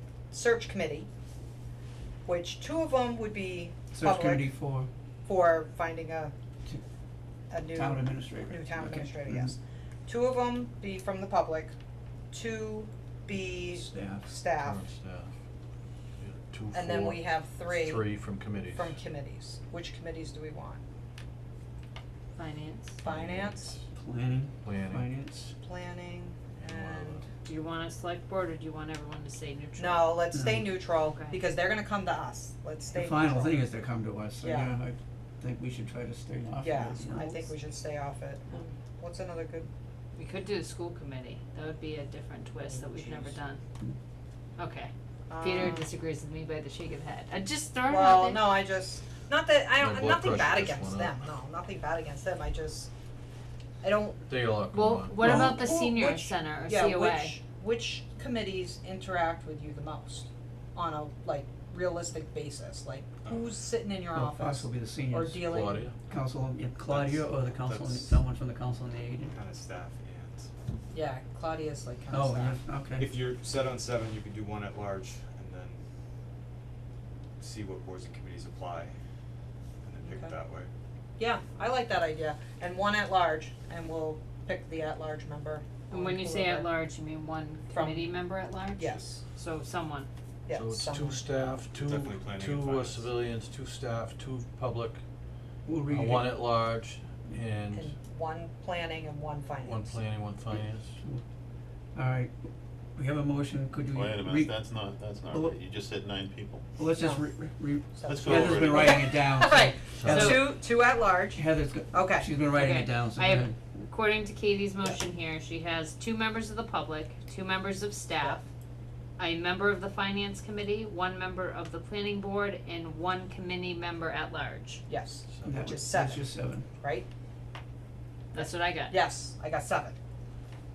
search committee, which two of them would be Search committee public for for finding a, a new. town administrator. New town Okay. administrator, Mhm. yes. Two of them be from the public, two be Staff. staff, Current staff. Yeah, Two, and then four- we have three Three from committees. from committees. Which committees do we want? Finance. Finance, Planning, Planning. finance, planning, And one and, Do you want a select board or do you want everyone to stay neutral? no, let's stay neutral, Okay. because they're gonna come to us, let's stay Hmm. the neutral. final thing is to come to us, so yeah, Yeah. I think we should try to stay off of it. Yeah, you know. I think we should stay off it. Um, What's another good, We could do a school committee, that would be a different twist that we've never Jeez. done. Okay, um, Peter disagrees with me by the shake of the head, I just started well, no, I just, not that, I My don't, blood nothing pressure bad just against went them, up. no, nothing bad against them, I just, I don't, They all come Well, on. what Well, about the Well, senior which- center or yeah, COA? which, which committees interact with you the most on a, like, realistic basis, like, who's sitting in your Well, office possibly the or seniors, dealing? Oh. Claudia, council, yeah, Claudia or the council, that's- someone from the council and the aid. Kind of staff and. Yeah, Claudia's like kinda Oh, sad. yeah, okay. If you're set on seven, you can do one at large and then see what boards and committees apply and then pick Okay. it that way. Yeah, I like that idea, and one at large, and we'll pick the at-large member. And when you say whoever- at large, you mean one From- committee member at large? Yes, So someone, yeah, so it's two someone. staff, two, Definitely planning and two uh, finance. civilians, two staff, two public, We'll uh, read it. one at large, and And one planning and one finance. one planning, one finance. Alright, we have a motion, could you Wait a re- minute, that's not, that's not Well, right, you just said nine people. well, let's just No. re- re- re- So- Let's go Heather's over it. been writing it down, so- Right, Yeah. so two, two at-large, Heather's, go- okay, she's been writing Okay, it down, so I have- then- according to Katie's motion here, she has two members of the public, two members of staff, a member of the finance committee, one member of the planning board, and one committee member at large. yes, So- that Which was- is that's seven. just seven. right? That's what I got. Yes, I got seven.